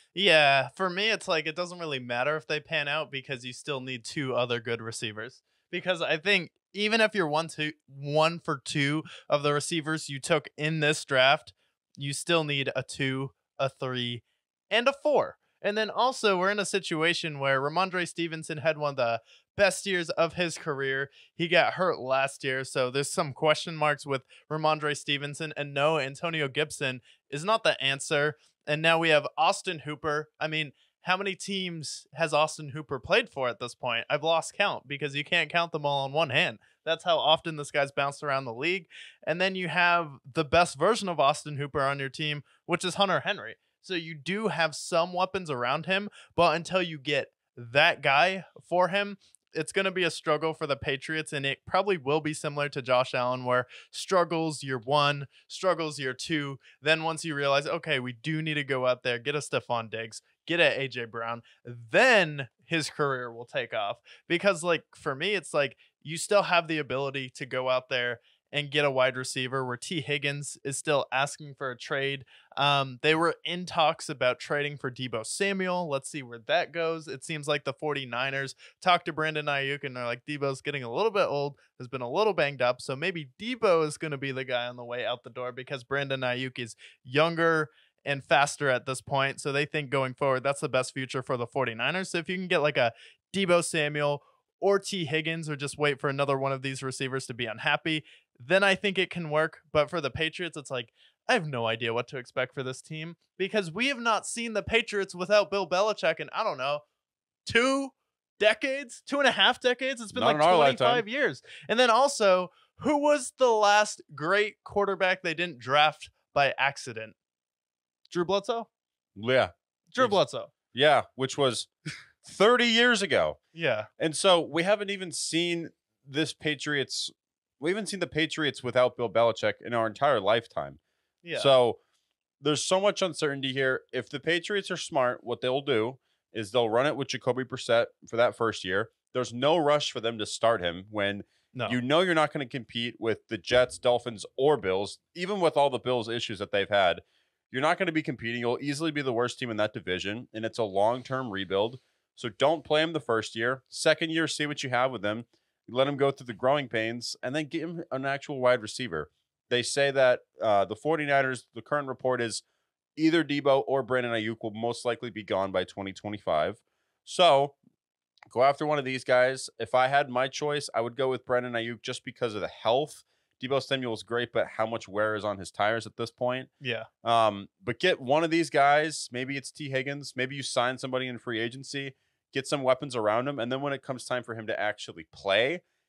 Yeah, for me, it's like it doesn't really matter if they pan out because you still need two other good receivers. Because I think even if you're one two one for two of the receivers you took in this draft, you still need a two, a three, and a four. And then also we're in a situation where Rhamondre Stevenson had one of the best years of his career. He got hurt last year, so there's some question marks with Rhamondre Stevenson. And no, Antonio Gibson is not the answer. And now we have Austin Hooper. I mean, how many teams has Austin Hooper played for at this point? I've lost count because you can't count them all on one hand. That's how often this guy's bounced around the league. And then you have the best version of Austin Hooper on your team, which is Hunter Henry. So you do have some weapons around him, but until you get that guy for him, it's going to be a struggle for the Patriots, and it probably will be similar to Josh Allen, where struggles year one, struggles year two. Then once you realize, okay, we do need to go out there, get a Stefon Diggs, get a AJ Brown, then his career will take off. Because like for me, it's like you still have the ability to go out there and get a wide receiver where Tee Higgins is still asking for a trade. Um, they were in talks about trading for Deebo Samuel. Let's see where that goes. It seems like the 49ers talked to Brandon Aiyuk and they're like, Deebo's getting a little bit old, has been a little banged up. So maybe Deebo is going to be the guy on the way out the door because Brandon Aiyuk is younger and faster at this point. So they think going forward, that's the best future for the 49ers. So if you can get like a Deebo Samuel or Tee Higgins or just wait for another one of these receivers to be unhappy, then I think it can work. But for the Patriots, it's like, I have no idea what to expect for this team because we have not seen the Patriots without Bill Belichick in, I don't know, two decades, two and a half decades. It's been Not like 25 years. And then also, who was the last great quarterback they didn't draft by accident? Drew Bledsoe? Yeah. Drew Bledsoe. Yeah. Which was 30 years ago. Yeah. And so we haven't even seen this Patriots. We haven't seen the Patriots without Bill Belichick in our entire lifetime. Yeah. So there's so much uncertainty here. If the Patriots are smart, what they'll do is they'll run it with Jacoby Brissett for that first year. There's no rush for them to start him when no. you know you're not going to compete with the Jets, Dolphins, or Bills, even with all the Bills issues that they've had. You're not going to be competing. You'll easily be the worst team in that division, and it's a long term rebuild. So don't play him the first year. Second year, see what you have with him. Let him go through the growing pains, and then get him an actual wide receiver. They say that uh, the 49ers, the current report is either Deebo or Brandon Aiyuk will most likely be gone by 2025. So go after one of these guys. If I had my choice, I would go with Brandon Aiyuk just because of the health. Deebo Samuel is great, but how much wear is on his tires at this point? yeah. Um, but get one of these guys. Maybe it's Tee Higgins. Maybe you sign somebody in free agency, get some weapons around him, and then when it comes time for him to actually play,